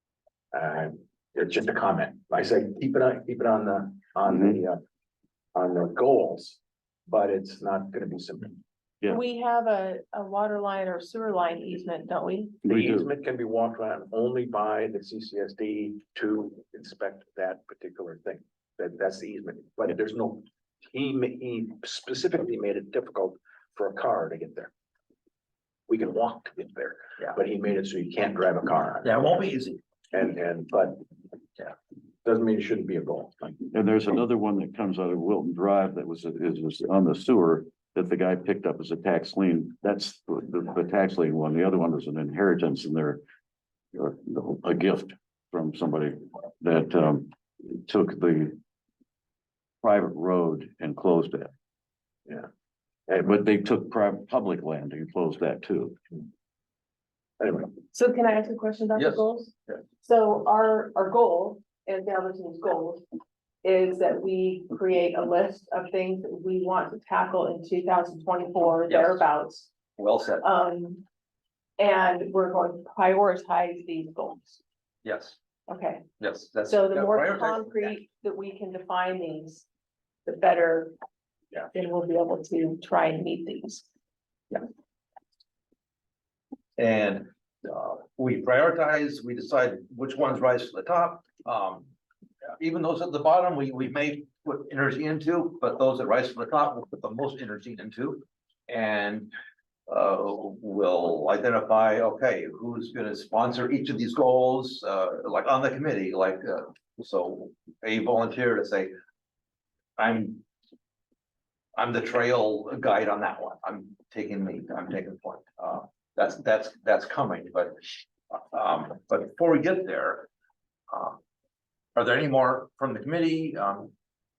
Uh, it's just a comment. I say, keep it on, keep it on the, on the, Mm-hmm. uh, on the goals. But it's not gonna be simple. Yeah. We have a, a water line or sewer line easement, don't we? The we do. easement can be walked on only by the CCSD to inspect that particular thing. That, that's the easement, but there's no, he, ma- he specifically made it difficult for a car to get there. We can walk to get there, Yeah. but he made it so you can't drive a car on it. Yeah, it won't be easy. and, and, but. Yeah. Doesn't mean it shouldn't be a goal. And there's another one that comes out of Wilton Drive that was, is, was on the sewer that the guy picked up as a tax lien. That's the, the- the tax lien one. The other one was an inheritance and they're or a gift from somebody that, um, took the private road and closed it. Yeah. Uh, but they took private, public land and closed that too. Anyway, So can I ask a question about the Yes. goals? Yeah. So our, our goal, and the other team's goals, is that we create a list of things that we want to tackle in two thousand twenty-four Yes. thereabouts. Well said, Um, and we're going to prioritize these goals. yes, Okay, yes, that's. so the yeah, more prioritize- concrete that we can define these, the better. Yeah. Then we'll be able to try and meet these. And uh, we prioritize, we decide which ones rise to the top. Um, even those at the bottom, we, we may put energy into, but those that rise to the top, we'll put the most energy into. And uh, we'll identify, okay, who's gonna sponsor each of these goals, uh, like on the committee, like, uh, so a volunteer to say, I'm I'm the trail guide on that one. I'm taking lead, I'm taking point. Uh, that's, that's, that's coming, but, um, but before we get there, um, are there any more from the committee? Um,